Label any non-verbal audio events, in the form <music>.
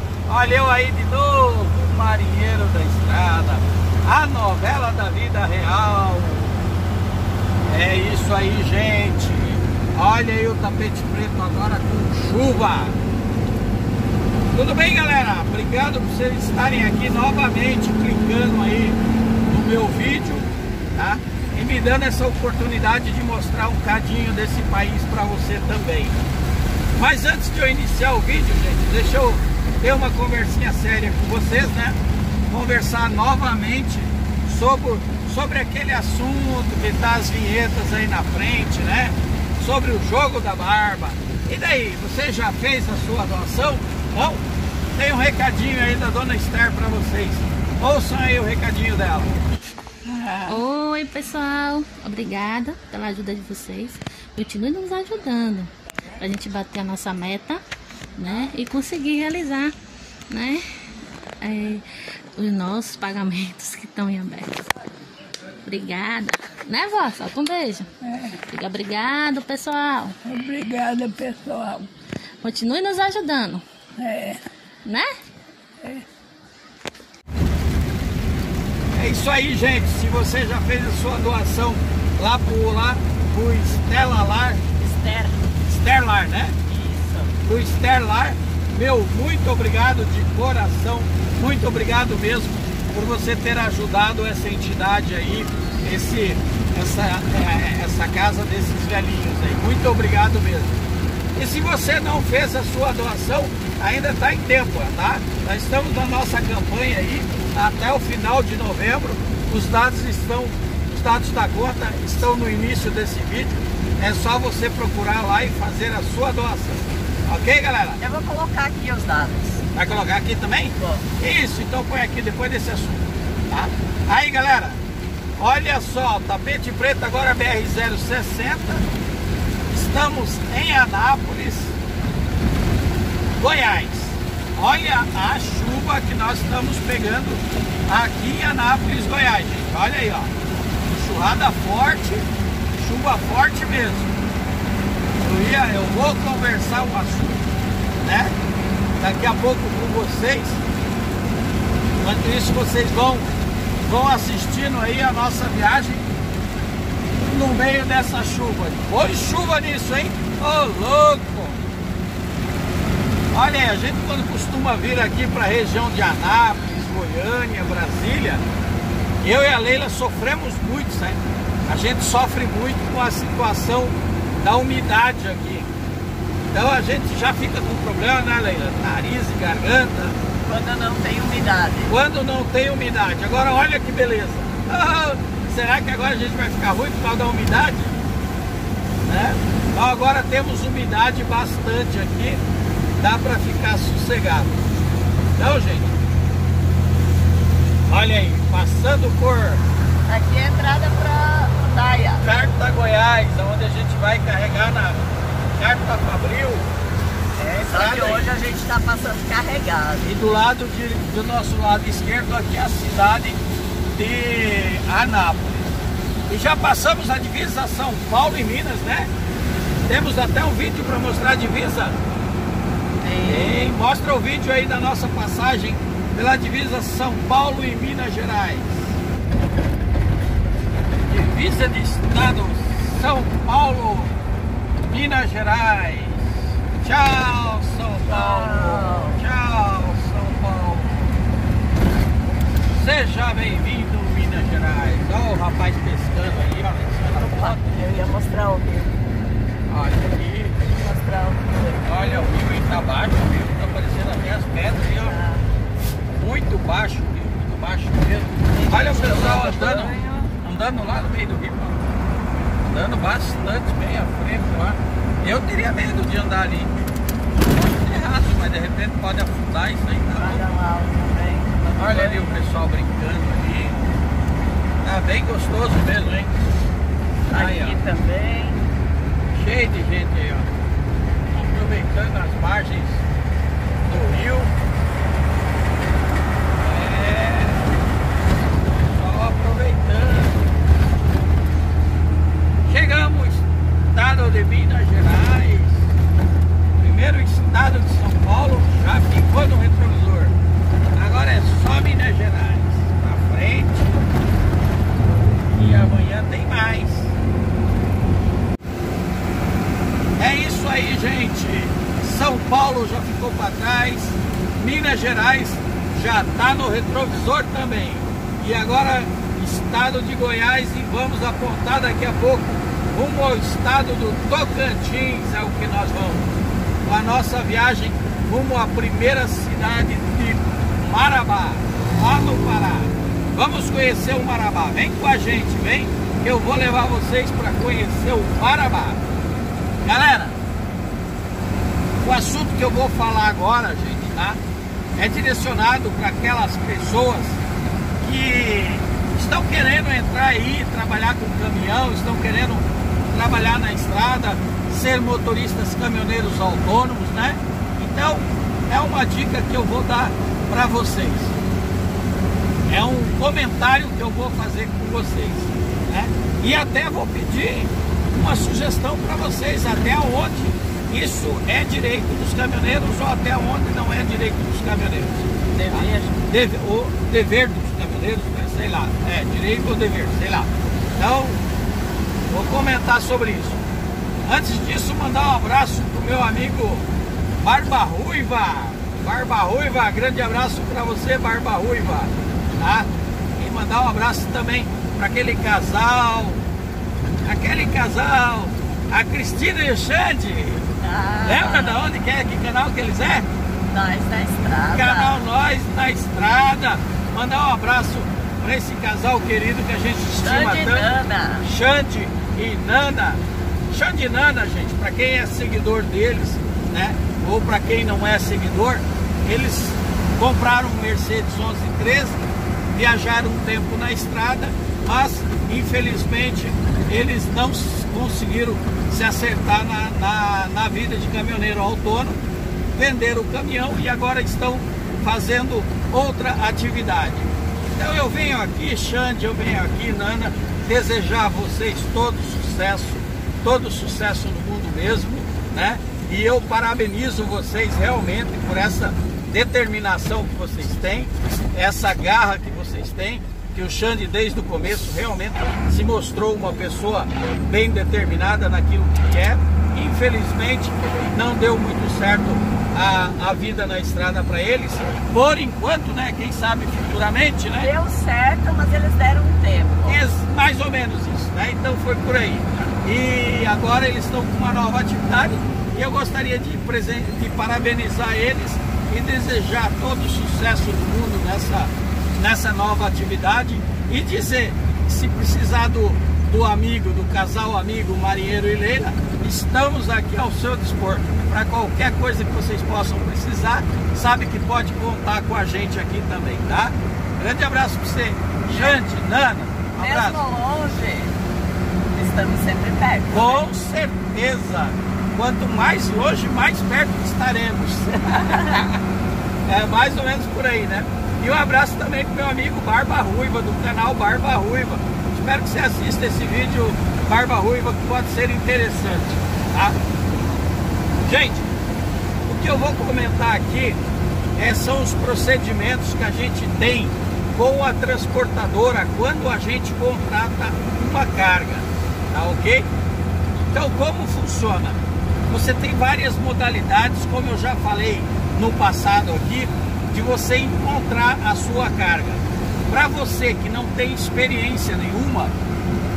dando essa oportunidade de mostrar um cadinho desse país para você também. Mas antes de eu iniciar o vídeo, gente, deixa eu ter uma conversinha séria com vocês, né? Conversar novamente sobre, sobre aquele assunto que tá as vinhetas aí na frente, né? Sobre o jogo da barba. E daí, você já fez a sua doação? Não? Tem um recadinho aí da dona Esther para vocês. Ouçam aí o recadinho dela. Oi, pessoal. Obrigada pela ajuda de vocês. Continue nos ajudando a gente bater a nossa meta, né? E conseguir realizar, né? É, os nossos pagamentos que estão em aberto. Obrigada. Né, vó? Solta um beijo. É. Fica obrigado, pessoal. Obrigada, pessoal. Continue nos ajudando, É, né? É isso aí, gente. Se você já fez a sua doação lá pro, lá pro Estelar, Esther. Sterlar, né? Isso. Sterlar. Meu, muito obrigado de coração, muito obrigado mesmo por você ter ajudado essa entidade aí, esse, essa, é, essa casa desses velhinhos aí. Muito obrigado mesmo. Se você não fez a sua doação, ainda está em tempo, tá? Nós estamos na nossa campanha aí até o final de novembro. Os dados estão, os dados da conta estão no início desse vídeo. É só você procurar lá e fazer a sua doação. Ok, galera? Eu vou colocar aqui os dados. Vai colocar aqui também? Vou. Isso, então põe aqui depois desse assunto, tá? Aí, galera, olha só, tapete preto agora BR-060. Estamos em Anápolis, Goiás. Olha a chuva que nós estamos pegando aqui em Anápolis, Goiás, gente. Olha aí, ó. Churrada forte, chuva forte mesmo. Eu, ia, eu vou conversar o assunto, né? Daqui a pouco com vocês. Enquanto isso, vocês vão, vão assistindo aí a nossa viagem no meio dessa chuva. Foi chuva nisso, hein? Ô, louco! Olha aí, a gente quando costuma vir aqui para a região de Anápolis, Goiânia, Brasília, eu e a Leila sofremos muito, sabe? A gente sofre muito com a situação da umidade aqui. Então a gente já fica com problema, né, Leila? Nariz e garganta, Quando não tem umidade. quando não tem umidade. Agora olha que beleza. Será que agora a gente vai ficar ruim por causa da umidade? Né? Então agora temos umidade bastante aqui, dá para ficar sossegado. Então, gente, olha aí, passando por Aqui é a entrada para Daia. Carta Goiás, onde a gente vai carregar na Carta Fabril. É, só que hoje a gente está passando carregado. E do lado de, do nosso lado esquerdo aqui é a cidade de Anápolis. E já passamos a divisa São Paulo e Minas, né? Temos até um vídeo para mostrar a divisa. E mostra o vídeo aí da nossa passagem pela divisa São Paulo e Minas Gerais. Divisa de estado São Paulo, Minas Gerais. Tchau, São Paulo. Tchau, São Paulo. Seja bem-vindo, Gerais. Olha o rapaz pescando aí, ó. foto. eu ia mostrar o rio. Olha aqui. Mostrar o rio. Olha o rio aí tá baixo, rio tá aparecendo até as pedras aí, ó. Ah, Muito baixo, muito baixo mesmo. Olha o pessoal andando, andando lá no meio do rio, ó. Andando bastante bem à frente lá. Eu teria medo de andar ali. Muito errado, mas de repente pode afundar isso aí, tá Olha ali o pessoal brincando. Tá bem gostoso mesmo, hein? Aí, Aqui ó. também. Cheio de gente aí, ó. Aproveitando as margens do rio. É. Só aproveitando. Chegamos ao estado de Minas Gerais. Primeiro estado de São Paulo. ficou para trás. Minas Gerais já está no retrovisor também. E agora, estado de Goiás, e vamos apontar daqui a pouco rumo ao estado do Tocantins, é o que nós vamos. A nossa viagem rumo à primeira cidade de Marabá, lá no Pará. Vamos conhecer o Marabá. Vem com a gente, vem, que eu vou levar vocês para conhecer o Marabá. Galera, o assunto que eu vou falar agora, gente, tá? É direcionado para aquelas pessoas que estão querendo entrar aí, trabalhar com caminhão, estão querendo trabalhar na estrada, ser motoristas caminhoneiros autônomos, né? Então, é uma dica que eu vou dar para vocês. É um comentário que eu vou fazer com vocês, né? E até vou pedir uma sugestão para vocês, até onde isso é direito dos caminhoneiros ou até onde não é direito dos caminhoneiros. Dever. Deve, o dever dos caminhoneiros, né? sei lá, é direito ou dever, sei lá. Então, vou comentar sobre isso. Antes disso, mandar um abraço pro meu amigo Barba Ruiva. Barba Ruiva, grande abraço para você, Barba Ruiva. Tá? E mandar um abraço também para aquele casal, aquele casal, a Cristina e o Xande. Ah, Lembra de onde que é, que canal que eles é? Nós na estrada. Canal Nós na Estrada. Mandar um abraço para esse casal querido que a gente estima Xande e tanto. Nana. Xande e Nana. Xande e Nana, gente, para quem é seguidor deles, né? Ou para quem não é seguidor, eles compraram um Mercedes 1113, viajaram um tempo na estrada, mas infelizmente eles não conseguiram se acertar na, na, na vida de caminhoneiro autônomo, venderam o caminhão e agora estão fazendo outra atividade. Então eu venho aqui, Xande, eu venho aqui, Nana, desejar a vocês todo sucesso, todo sucesso no mundo mesmo, né? E eu parabenizo vocês realmente por essa determinação que vocês têm, essa garra que vocês têm, que o Xande desde o começo realmente se mostrou uma pessoa bem determinada naquilo que quer. Infelizmente não deu muito certo a, a vida na estrada para eles. Por enquanto, né? Quem sabe futuramente, né? Deu certo, mas eles deram um tempo. É mais ou menos isso, né? Então foi por aí. E agora eles estão com uma nova atividade e eu gostaria de, de parabenizar eles e desejar todo o sucesso do mundo nessa, nessa nova atividade e dizer se precisar do, do amigo, do casal amigo Marinheiro e Leila, estamos aqui ao seu dispor para qualquer coisa que vocês possam precisar, sabe que pode contar com a gente aqui também, tá? Grande abraço para você, Jante, Nana, um abraço. Mesmo longe, estamos sempre perto. Com certeza. Quanto mais longe, mais perto estaremos. <laughs> é mais ou menos por aí, né? E um abraço também pro meu amigo Barba Ruiva, do canal Barba Ruiva. Espero que você assista esse vídeo Barba Ruiva, que pode ser interessante, tá? Gente, o que eu vou comentar aqui é, são os procedimentos que a gente tem com a transportadora quando a gente contrata uma carga, tá ok? Então, como funciona? Você tem várias modalidades, como eu já falei no passado aqui, de você encontrar a sua carga. Para você que não tem experiência nenhuma,